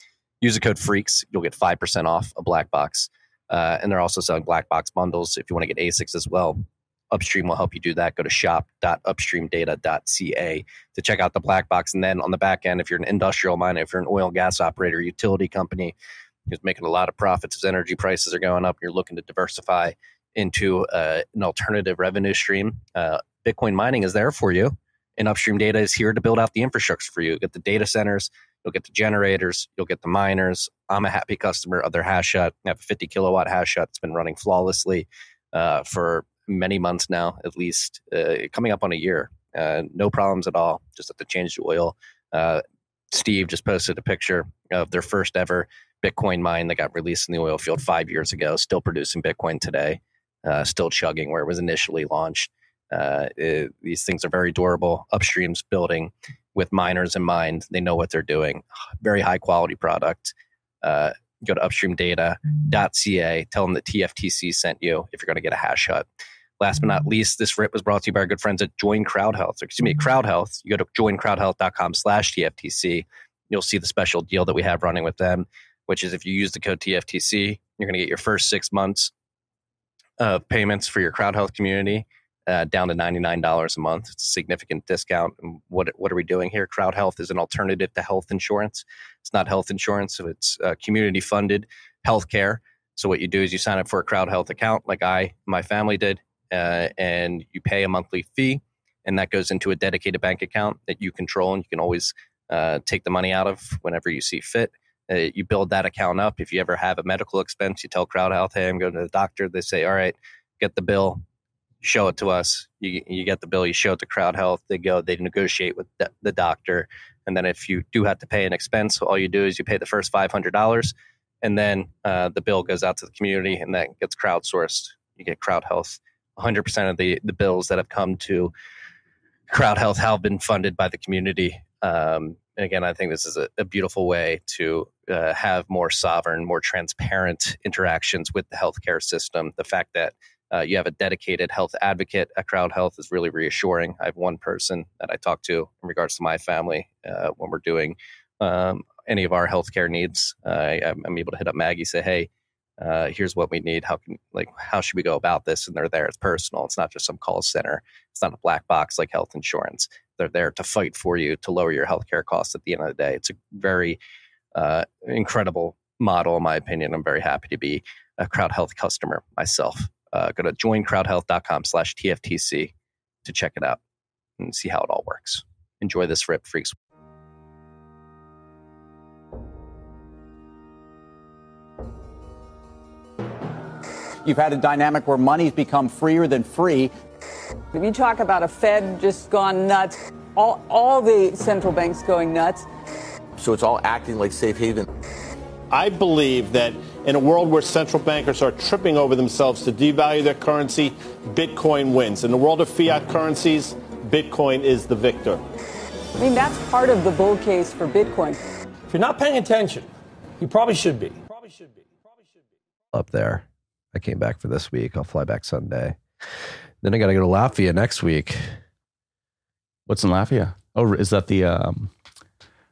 Use the code FREAKS. You'll get 5% off a black box. Uh, and they're also selling black box bundles if you want to get ASICs as well. Upstream will help you do that. Go to shop.upstreamdata.ca to check out the black box. And then on the back end, if you're an industrial miner, if you're an oil and gas operator, utility company, who's making a lot of profits as energy prices are going up, you're looking to diversify into uh, an alternative revenue stream. Uh, Bitcoin mining is there for you, and Upstream Data is here to build out the infrastructure for you. Get the data centers, you'll get the generators, you'll get the miners. I'm a happy customer of their hash hut. I have a 50 kilowatt hash hut. It's been running flawlessly uh, for many months now, at least, uh, coming up on a year. Uh, no problems at all. Just have to change the oil. Uh, Steve just posted a picture of their first ever Bitcoin mine that got released in the oil field five years ago, still producing Bitcoin today, uh, still chugging where it was initially launched. Uh, it, these things are very durable. Upstream's building with miners in mind. They know what they're doing. Very high quality product. Uh, go to upstreamdata.ca. Tell them that TFTC sent you if you're going to get a hash hut. Last but not least, this rip was brought to you by our good friends at Join Crowd Health. Excuse me, Crowd Health. You go to joincrowdhealth.com slash TFTC. You'll see the special deal that we have running with them, which is if you use the code TFTC, you're going to get your first six months of payments for your Crowd Health community uh, down to $99 a month. It's a significant discount. And what, what are we doing here? Crowd Health is an alternative to health insurance. It's not health insurance, so it's uh, community funded health care. So what you do is you sign up for a Crowd Health account, like I, my family did, uh, and you pay a monthly fee, and that goes into a dedicated bank account that you control, and you can always uh, take the money out of whenever you see fit. Uh, you build that account up. If you ever have a medical expense, you tell Crowd Health, "Hey, I'm going to the doctor." They say, "All right, get the bill, show it to us. You, you get the bill, you show it to Crowd Health. They go, they negotiate with the, the doctor, and then if you do have to pay an expense, all you do is you pay the first five hundred dollars, and then uh, the bill goes out to the community, and that gets crowdsourced. You get Crowd Health. 100% of the, the bills that have come to Crowd Health have been funded by the community. Um, and again, I think this is a, a beautiful way to uh, have more sovereign, more transparent interactions with the healthcare system. The fact that uh, you have a dedicated health advocate at Crowd Health is really reassuring. I have one person that I talk to in regards to my family uh, when we're doing um, any of our healthcare needs. I, I'm able to hit up Maggie, say, "Hey, uh, here's what we need. How can like how should we go about this?" And they're there. It's personal. It's not just some call center. It's not a black box like health insurance. They're there to fight for you to lower your healthcare costs. At the end of the day, it's a very uh, incredible model, in my opinion. I'm very happy to be a Crowd Health customer myself uh, go to joincrowdhealth.com slash TFTC to check it out and see how it all works. Enjoy this rip, freaks. You've had a dynamic where money's become freer than free. If you talk about a Fed just gone nuts, all, all the central banks going nuts. So it's all acting like safe haven. I believe that in a world where central bankers are tripping over themselves to devalue their currency, Bitcoin wins. In the world of fiat currencies, Bitcoin is the victor. I mean, that's part of the bull case for Bitcoin. If you're not paying attention, you probably should be. Probably should be. Probably should be. Up there. I came back for this week. I'll fly back Sunday. Then I got to go to Latvia next week. What's in Latvia? Oh, is that the um,